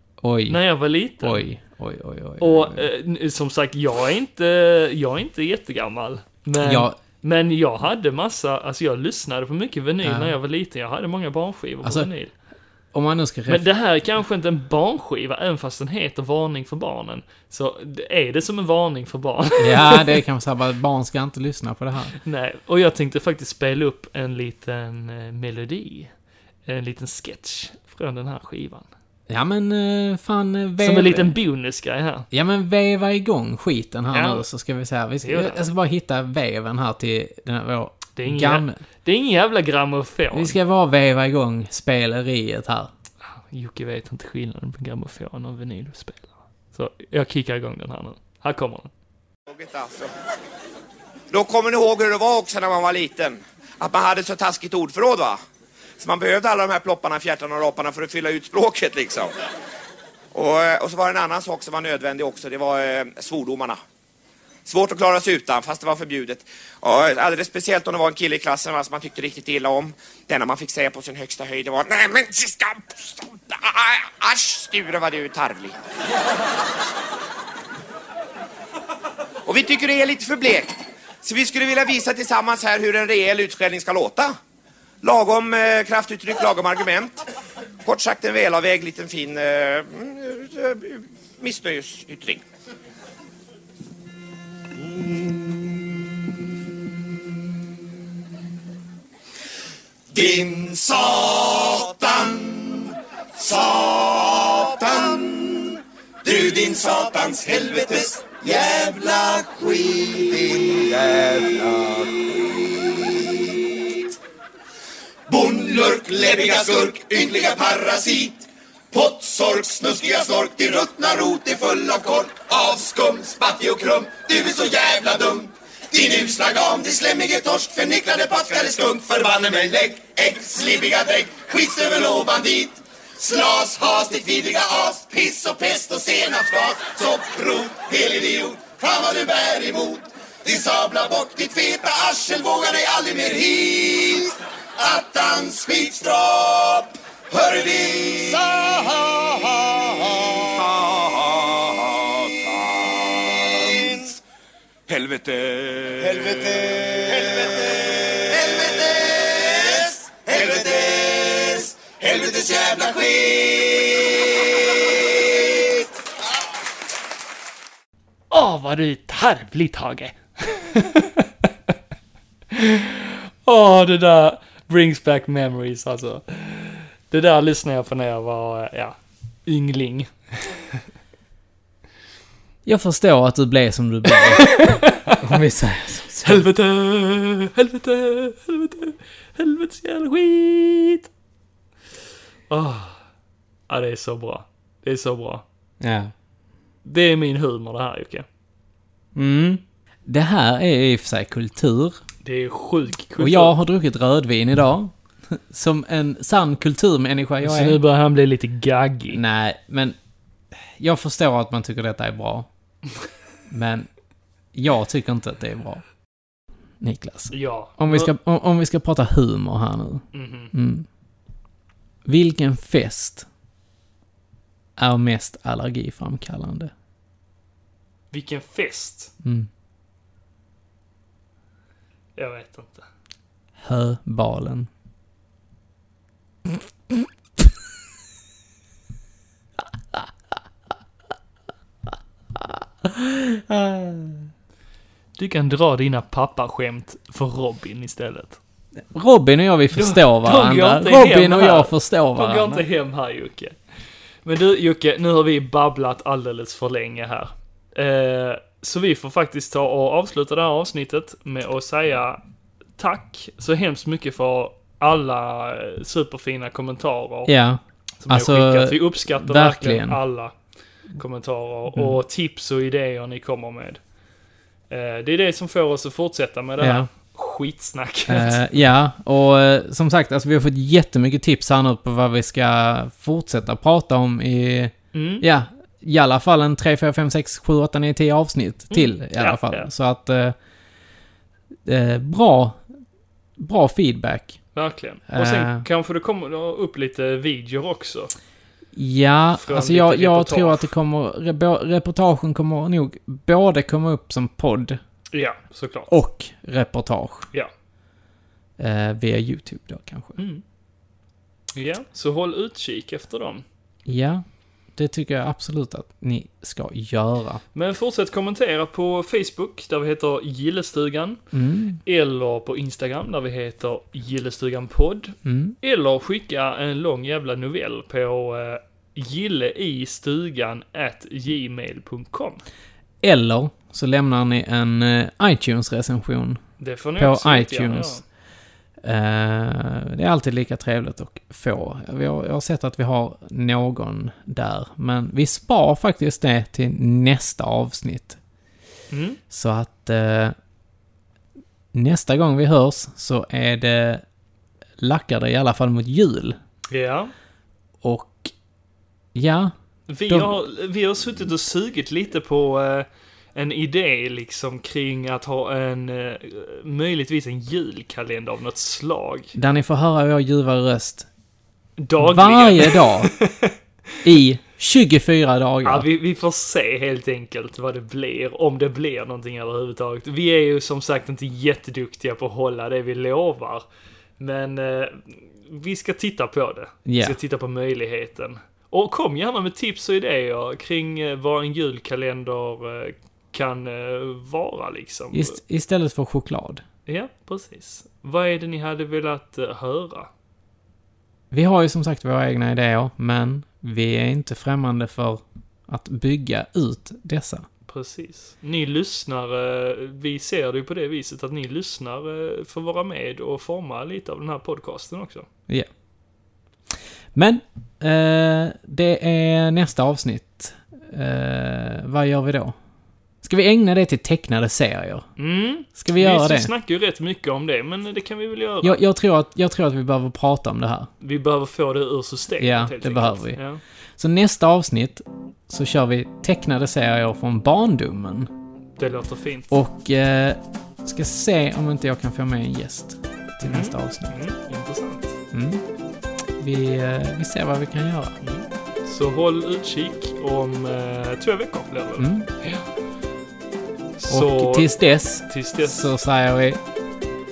Oj, när jag var liten. oj, oj, oj, oj. Och eh, n- som sagt, jag är inte, jag är inte jättegammal. Men, Jag, men jag hade massa, alltså jag lyssnade på mycket vinyl Ja. när jag var liten. Jag hade många barnskivor Alltså, på vinyl. om man nu ska... Men Ref- det här är kanske inte en barnskiva, även fast den heter Varning för barnen. Så det- är det som en varning för barn? ja, det kan man säga. bara, Barn ska inte lyssna på det här. Nej, och jag tänkte faktiskt spela upp en liten eh, melodi. En liten sketch från den här skivan. Ja, men eh, fan... eh, Veva, Som en liten bonusgrej här. Ja, men veva igång skiten här Ja. nu så ska vi säga. Vi ska, Gör det. jag ska bara hitta veven här till den här, vår Det är ingen, gamla... det är ingen jävla grammofon. Vi ska bara veva igång speleriet här. Jocke vet inte skillnaden på grammofon och vinylspelare. Så jag kickar igång den här nu. Här kommer den. Tåget, Alltså. Då kommer ni ihåg hur det var också när man var liten. Att man hade så taskigt ordförråd va? Så man behövde alla de här plopparna, fjärtarna och raparna för att fylla ut språket liksom. Och, eh, och så var det en annan sak som var nödvändig också, det var eh, svordomarna. Svårt att klara sig utan, fast det var förbjudet. Ja, alldeles speciellt om det var en kille i klassen va, som man tyckte riktigt illa om. Det enda man fick säga på sin högsta höjd det var Nej men ska... Ah, Asch Sture vad du är tarvlig. Och vi tycker det är lite för blekt. Så vi skulle vilja visa tillsammans här hur en rejäl utskällning ska låta. Lagom eh, kraftuttryck, lagom argument. Kort sagt en välavvägd liten fin eh, mm, eh, missnöjesyttring. Mm. Din Satan, Satan, du din Satans helvetes jävla skit, din jävla Bondlurk, läbbiga skurk, ynkliga parasit Pottsork, snuskiga snork, din ruttna rot är full av kork Av skum, spattig och krum, du är så jävla dum Din usla gam, din slemmige torsk, förnicklade paskade skunk Förbanne mig lägg, ägg, slibbiga drägg, skitstövel och bandit Slas, has, ditt vidriga as, piss och pest och senapsgas Sopprot, helidiot, fan vad du bär emot Din sabla bock, ditt feta arsel vågar dig aldrig mer hit Attans skitstråp, hör dit! Satans helvete, helvete, helvete, helvetes, helvetes, helvetes jävla skit! Åh, vad du är tarvlig, Tage! Åh, det där brings back memories, alltså. Det där lyssnade jag på när jag var, eh, ja, yngling. Jag förstår att du blev som du blev. Om vi säger så. Helvete, helvete, helvete, helvetes jävla skit! Åh, ja, det är så bra. Det är så bra. Ja. Det är min humor det här, Jocke. Mm. Det här är i och för sig kultur. Det är sjuk kultur. Och jag har druckit rödvin idag. Som en sann kulturmänniska jag Så nu är. börjar han bli lite gaggig. Nej, men jag förstår att man tycker detta är bra. Men jag tycker inte att det är bra. Niklas. Ja. Om vi ska, om, om vi ska prata humor här nu. Mhm. Mm. Vilken fest är mest allergiframkallande? Vilken fest! Mm. Jag vet inte. Höbalen. Du kan dra dina pappaskämt för Robin istället. Robin och jag, vi förstår de går varandra. inte hem Robin och här. jag förstår De går inte varandra. hem här Jocke. Men du Jocke, nu har vi babblat alldeles för länge här. Eh, så vi får faktiskt ta och avsluta det här avsnittet med att säga tack så hemskt mycket för alla eh, superfina kommentarer Ja. som alltså, alltså, skickat. Vi uppskattar verkligen, verkligen. Mm. alla kommentarer och tips och idéer ni kommer med. Eh, det är det som får oss att fortsätta med det här Ja. skitsnacket. Eh, ja, och eh, som sagt, alltså, vi har fått jättemycket tips här nu på vad vi ska fortsätta prata om i, Mm. ja, i alla fall en 3, 4, 5, 6, 7, 8, 9, 10 avsnitt till i alla Mm. Ja, fall. ja. Så att, eh, eh, bra, bra feedback. Verkligen. Och sen Eh. kanske det kommer upp lite videor också. Ja, Från alltså jag, lite jag reportage. tror att det kommer, rebo- reportagen kommer nog både komma upp som podd Ja, såklart. och reportage. Ja. Eh, via YouTube då kanske. ja. Så håll utkik efter dem. Ja, det tycker jag absolut att ni ska göra. Men fortsätt kommentera på Facebook där vi heter Gillestugan. Mm. Eller på Instagram där vi heter Gillestugan podd. Mm. Eller skicka en lång jävla novell på eh, gilleistugan at gmail.com. Eller så lämnar ni en eh, iTunes-recension. Det får ni På absolut göra, iTunes. Eh, det är alltid lika trevligt att få. Vi har, jag har sett att vi har någon där, men vi spar faktiskt det till nästa avsnitt. Mm. Så att eh, nästa gång vi hörs så är det lackar det i alla fall mot jul. Ja. ja. Och ja, Vi, De- har, vi har suttit och sugit lite på eh, en idé liksom kring att ha en, eh, möjligtvis en julkalender av något slag. där ni får höra vår ljuva röst Dagligen. varje dag i 24 dagar. Ja, vi, vi får se helt enkelt vad det blir, om det blir någonting överhuvudtaget. Vi är ju som sagt inte jätteduktiga på att hålla det vi lovar. Men eh, vi ska titta på det. Vi Ja. ska titta på möjligheten. Och kom gärna med tips och idéer kring eh, vad en julkalender eh, kan eh, vara liksom. Ist- istället för choklad. Ja, precis. Vad är det ni hade velat eh, höra? Vi har ju som sagt våra egna idéer, men vi är inte främmande för att bygga ut dessa. Precis. Ni lyssnare, vi ser det ju på det viset att ni lyssnare får vara med och forma lite av den här podcasten också. Ja. Men, eh, det är nästa avsnitt. Eh, vad gör vi då? Ska vi ägna det till tecknade serier? Mm. Ska vi göra vi det? snackar ju rätt mycket om det, men det kan vi väl göra. Jag, jag, tror att, jag tror att vi behöver prata om det här. Vi behöver få det ur systemet Ja, helt det enkelt. behöver vi. Ja. Så nästa avsnitt så kör vi tecknade serier från barndomen. Det låter fint. Och eh, ska se om inte jag kan få med en gäst till Mm. nästa avsnitt. Mm, intressant. Mm. Vi, eh, vi ser vad vi kan göra. Mm. Så håll utkik om eh, två veckor blir det väl? Mm. Så Och tills dess tills dess, så säger vi